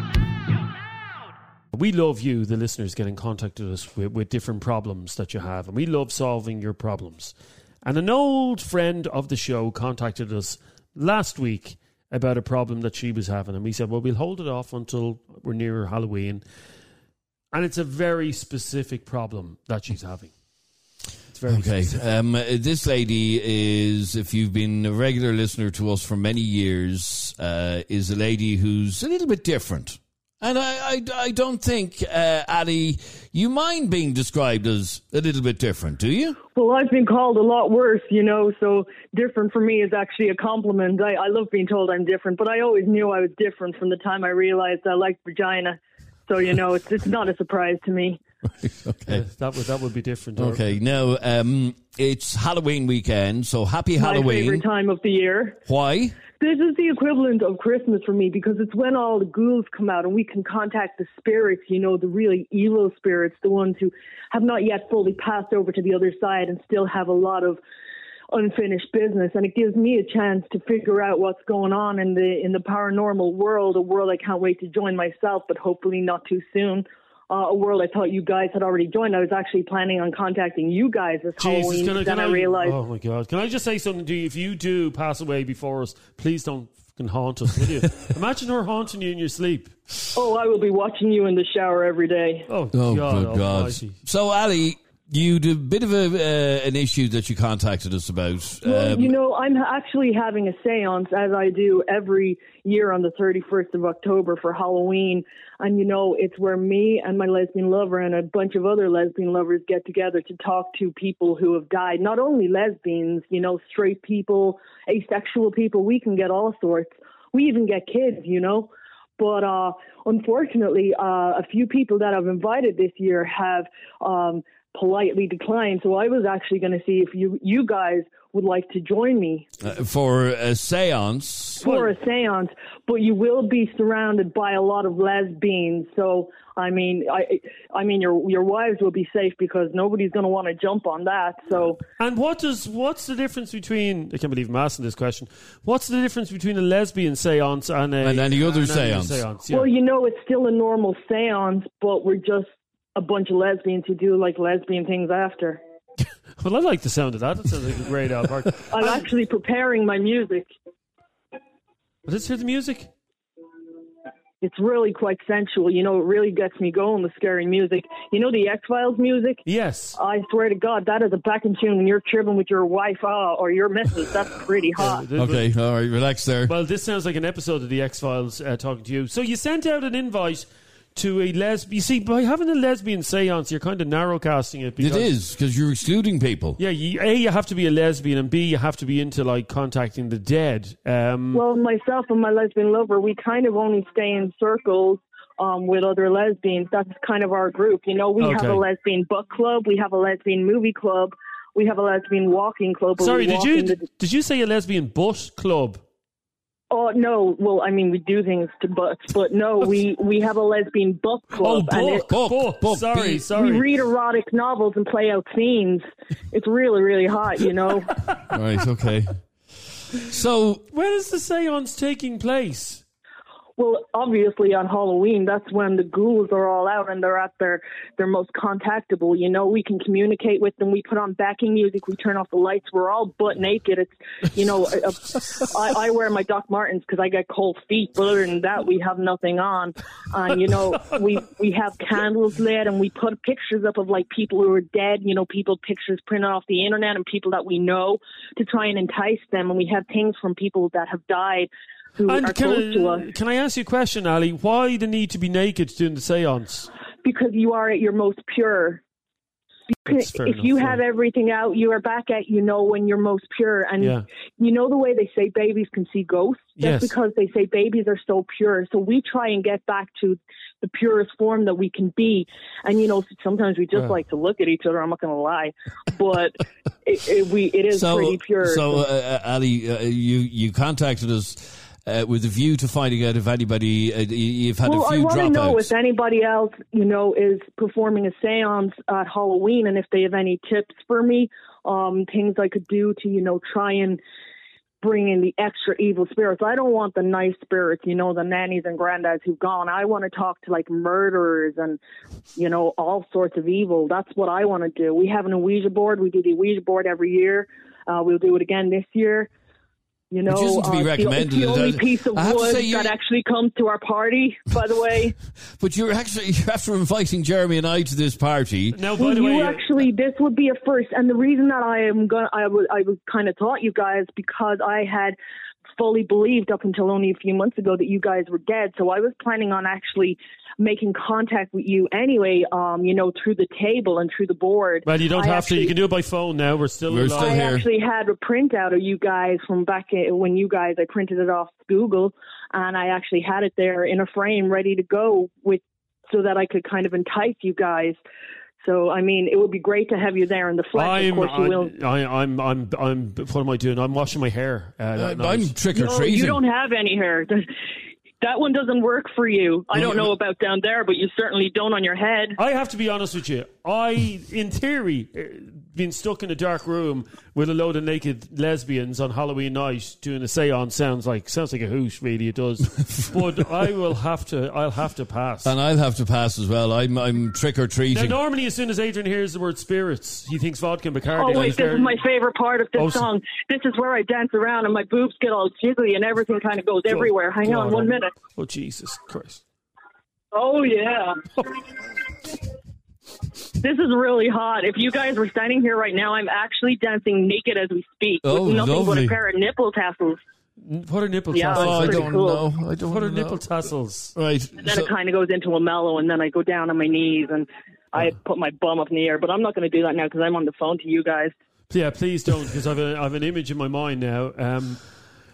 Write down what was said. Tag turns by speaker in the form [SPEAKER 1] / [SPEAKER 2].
[SPEAKER 1] We love you, the listeners, get in contact with us with, with different problems that you have, and we love solving your problems. And an old friend of the show contacted us last week about a problem that she was having, and we said, "Well, we'll hold it off until we're nearer Halloween." And it's a very specific problem that she's having. It's very
[SPEAKER 2] Okay. Um, this lady is, if you've been a regular listener to us for many years, uh, is a lady who's a little bit different. And I, I, I don't think, uh, Ali, you mind being described as a little bit different, do you?
[SPEAKER 3] Well, I've been called a lot worse, you know, so different for me is actually a compliment. I, I love being told I'm different, but I always knew I was different from the time I realized I liked vagina. So, you know, it's, it's not a surprise to me.
[SPEAKER 2] okay.
[SPEAKER 1] specific. Uh, that would that would be different. or-
[SPEAKER 2] Okay. Now, um, it's Halloween weekend, so happy
[SPEAKER 3] My
[SPEAKER 2] Halloween.
[SPEAKER 3] favorite time of the year.
[SPEAKER 2] Why?
[SPEAKER 3] This is the equivalent of Christmas for me because it's when all the ghouls come out and we can contact the spirits, you know, the really evil spirits, the ones who have not yet fully passed over to the other side and still have a lot of unfinished business and it gives me a chance to figure out what's going on in the in the paranormal world, a world I can't wait to join myself, but hopefully not too soon. Uh, a world I thought you guys had already joined. I was actually planning on contacting you guys this Halloween,
[SPEAKER 1] can I-
[SPEAKER 3] but
[SPEAKER 1] can
[SPEAKER 3] then I realized
[SPEAKER 1] Oh my god! Can I just say something to you? If you do pass away before us, please don't fucking haunt us, will you? Imagine her haunting you in your sleep.
[SPEAKER 3] Oh, I will be watching you in the shower every day.
[SPEAKER 1] Oh,
[SPEAKER 2] Oh,
[SPEAKER 1] god!
[SPEAKER 2] good God.
[SPEAKER 1] almighty.
[SPEAKER 2] So, Ali, you'd a bit of a, uh, an issue that you contacted us about.
[SPEAKER 3] Well,
[SPEAKER 2] Um,
[SPEAKER 3] you know, I'm actually having a seance as I do every year on the 31st of October for Halloween. And, you know, it's where me and my lesbian lover and a bunch of other lesbian lovers get together to talk to people who have died. Not only lesbians, you know, straight people, asexual people. We can get all sorts. We even get kids, you know. But uh, unfortunately, uh, a few people that I've invited this year have um, politely declined. So I was actually going to see if you you guys would like to join me
[SPEAKER 2] uh, for a seance.
[SPEAKER 3] for a séance. But you will be surrounded by a lot of lesbians. So I mean, I I mean your your wives will be safe because nobody's going to want to jump on that. So
[SPEAKER 1] And what does what's the difference between? I can't believe I'm asking this question. What's the difference between a lesbian séance and a
[SPEAKER 2] And any other
[SPEAKER 1] and any
[SPEAKER 2] séance.
[SPEAKER 1] yeah.
[SPEAKER 3] well, you know, it's still a normal séance, but we're just a bunch of lesbians who do like lesbian things after.
[SPEAKER 1] Well, I like the sound of that. That sounds like a great uh, out park.
[SPEAKER 3] I'm actually preparing my music.
[SPEAKER 1] Let's hear the music.
[SPEAKER 3] it's really quite sensual. You know, it really gets me going with scary music. You know the X Files music?
[SPEAKER 1] Yes.
[SPEAKER 3] I swear to God, that is a back and tune when you're tripping with your wife uh, or your missus. That's pretty hot.
[SPEAKER 2] Okay, all right, relax there.
[SPEAKER 1] Well, this sounds like an episode of the X Files uh, talking to you. So you sent out an invite to a lesbian. You see, by having a lesbian séance, you're kind of narrowcasting it.
[SPEAKER 2] It
[SPEAKER 1] Because,
[SPEAKER 2] is because you're excluding people.
[SPEAKER 1] Yeah, you, a you have to be a lesbian, and b you have to be into like contacting the dead. Um,
[SPEAKER 3] Well, myself and my lesbian lover, we kind of only stay in circles um, with other lesbians. That's kind of our group. You know, we
[SPEAKER 1] Okay.
[SPEAKER 3] have a lesbian book club, we have a lesbian movie club, we have a lesbian walking club. where
[SPEAKER 1] Sorry,
[SPEAKER 3] we
[SPEAKER 1] did
[SPEAKER 3] walk
[SPEAKER 1] you
[SPEAKER 3] in the-
[SPEAKER 1] did you say a lesbian butt club?
[SPEAKER 3] Oh no! Well, I mean, we do things to butts, but no, we we have a lesbian book
[SPEAKER 1] Oh,
[SPEAKER 3] club. and it-
[SPEAKER 1] book, book, book,
[SPEAKER 2] book,
[SPEAKER 1] Sorry,
[SPEAKER 2] beat.
[SPEAKER 1] sorry.
[SPEAKER 3] We read erotic novels and play out scenes. It's really, really hot, you know.
[SPEAKER 2] All right, okay. So
[SPEAKER 1] Where is the séance taking place?
[SPEAKER 3] well, obviously on Halloween, that's when the ghouls are all out and they're at their their most contactable. You know, we can communicate with them. We put on backing music. We turn off the lights. We're all butt naked. It's you know, a- a- I, I wear my Doc Martens because I get cold feet. But other than that, we have nothing on. And you know, we we have candles lit and we put pictures up of like people who are dead. You know, people pictures printed off the internet and people that we know to try and entice them. And we have things from people that have died. Who are
[SPEAKER 1] And
[SPEAKER 3] close
[SPEAKER 1] can
[SPEAKER 3] to us.
[SPEAKER 1] I, can I ask you a question, Ali? Why the need to be naked during the séance?
[SPEAKER 3] because you are at your most pure.
[SPEAKER 1] That's fair
[SPEAKER 3] if you
[SPEAKER 1] enough,
[SPEAKER 3] have
[SPEAKER 1] yeah.
[SPEAKER 3] everything out, you are back at you know when you're most pure, and
[SPEAKER 1] Yeah.
[SPEAKER 3] you know the way they say babies can see ghosts. That's
[SPEAKER 1] Yes.
[SPEAKER 3] because they say babies are so pure. So we try and get back to the purest form that we can be, and you know sometimes we just
[SPEAKER 1] Wow.
[SPEAKER 3] like to look at each other. I'm not going to lie, but it, it, we it is
[SPEAKER 2] so
[SPEAKER 3] pretty pure.
[SPEAKER 2] so uh, uh, Ali, uh, you you contacted us uh, with a view to finding out if anybody uh, y- you've had
[SPEAKER 3] well,
[SPEAKER 2] a
[SPEAKER 3] I
[SPEAKER 2] few
[SPEAKER 3] want to
[SPEAKER 2] dropouts.
[SPEAKER 3] know if anybody else, you know, is performing a seance at Halloween and if they have any tips for me, um, things I could do to, you know, try and bring in the extra evil spirits. I don't want the nice spirits, you know, the nannies and granddads who've gone. I want to talk to like murderers and, you know, all sorts of evil. That's what I want to do. We have an Ouija board. We do the Ouija board every year. Uh, we'll do it again this year. You know,
[SPEAKER 2] Which isn't to be
[SPEAKER 3] uh, it's the-
[SPEAKER 2] recommended.
[SPEAKER 3] It's the only
[SPEAKER 2] I-
[SPEAKER 3] piece of
[SPEAKER 2] I have to
[SPEAKER 3] wood
[SPEAKER 2] say you-
[SPEAKER 3] that actually comes to our party, by the way.
[SPEAKER 2] But you're actually after inviting Jeremy and I to this party.
[SPEAKER 1] Now, by
[SPEAKER 3] Well,
[SPEAKER 1] the
[SPEAKER 3] you
[SPEAKER 1] way,
[SPEAKER 3] actually, this would be a first, and the reason that I am gonna, I was, I was kind of taught you guys because I had fully believed up until only a few months ago that you guys were dead. So I was planning on actually making contact with you anyway, um, you know, through the table and through the board.
[SPEAKER 1] well, you don't
[SPEAKER 3] I
[SPEAKER 1] have to.
[SPEAKER 3] actually-
[SPEAKER 1] You can do it by phone now. We're still
[SPEAKER 2] We're
[SPEAKER 1] alive.
[SPEAKER 2] still
[SPEAKER 3] I
[SPEAKER 2] here.
[SPEAKER 3] actually had a printout of you guys from back i- when you guys I printed it off Google, and I actually had it there in a frame ready to go with so that I could kind of entice you guys. So I mean, it would be great to have you there in the flesh. of
[SPEAKER 1] I'm,
[SPEAKER 3] course, you will.
[SPEAKER 1] I, I, I'm, I'm, I'm, what am I doing? I'm washing my hair. Uh, that
[SPEAKER 2] I'm,
[SPEAKER 1] night.
[SPEAKER 2] trick or
[SPEAKER 3] No, you
[SPEAKER 2] treating.
[SPEAKER 3] don't have any hair. That one doesn't work for you. I don't know about down there, but you certainly don't on your head.
[SPEAKER 1] I have to be honest with you. I, in theory, eh, been stuck in a dark room with a load of naked lesbians on Halloween night doing a séance sounds like sounds like a hoot. Really, it does. but I will have to. I'll have to pass.
[SPEAKER 2] And I'll have to pass as well. I'm, I'm trick or
[SPEAKER 1] Now,
[SPEAKER 2] treating.
[SPEAKER 1] normally, as soon as Adrian hears the word spirits, he thinks vodka and Bacardi.
[SPEAKER 3] Oh wait, this is my favorite part of this
[SPEAKER 1] Oh, so-
[SPEAKER 3] song. This is where I dance around and my boobs get all jiggly and everything kind of goes everywhere. Hang on,
[SPEAKER 1] God,
[SPEAKER 3] one
[SPEAKER 1] oh-
[SPEAKER 3] minute.
[SPEAKER 1] Oh Jesus Christ!
[SPEAKER 3] Oh yeah. This is really hot. If you guys were standing here right now, I'm actually dancing naked as we speak
[SPEAKER 2] Oh,
[SPEAKER 3] with nothing but
[SPEAKER 2] lovely.
[SPEAKER 3] a pair of nipple tassels.
[SPEAKER 1] What are nipple
[SPEAKER 3] Yeah,
[SPEAKER 1] tassels?
[SPEAKER 2] oh, I
[SPEAKER 3] pretty
[SPEAKER 2] don't
[SPEAKER 3] cool.
[SPEAKER 2] know. I don't
[SPEAKER 1] What are
[SPEAKER 2] know.
[SPEAKER 1] nipple tassels?
[SPEAKER 2] Right.
[SPEAKER 3] Then
[SPEAKER 2] so-
[SPEAKER 3] it kind of goes into a mellow, and then I go down on my knees and I
[SPEAKER 2] Oh.
[SPEAKER 3] put my bum up in the air. But I'm not going to do that now because I'm on the phone to you guys.
[SPEAKER 1] Yeah, please don't, because I've a, I've an image in my mind now. Um,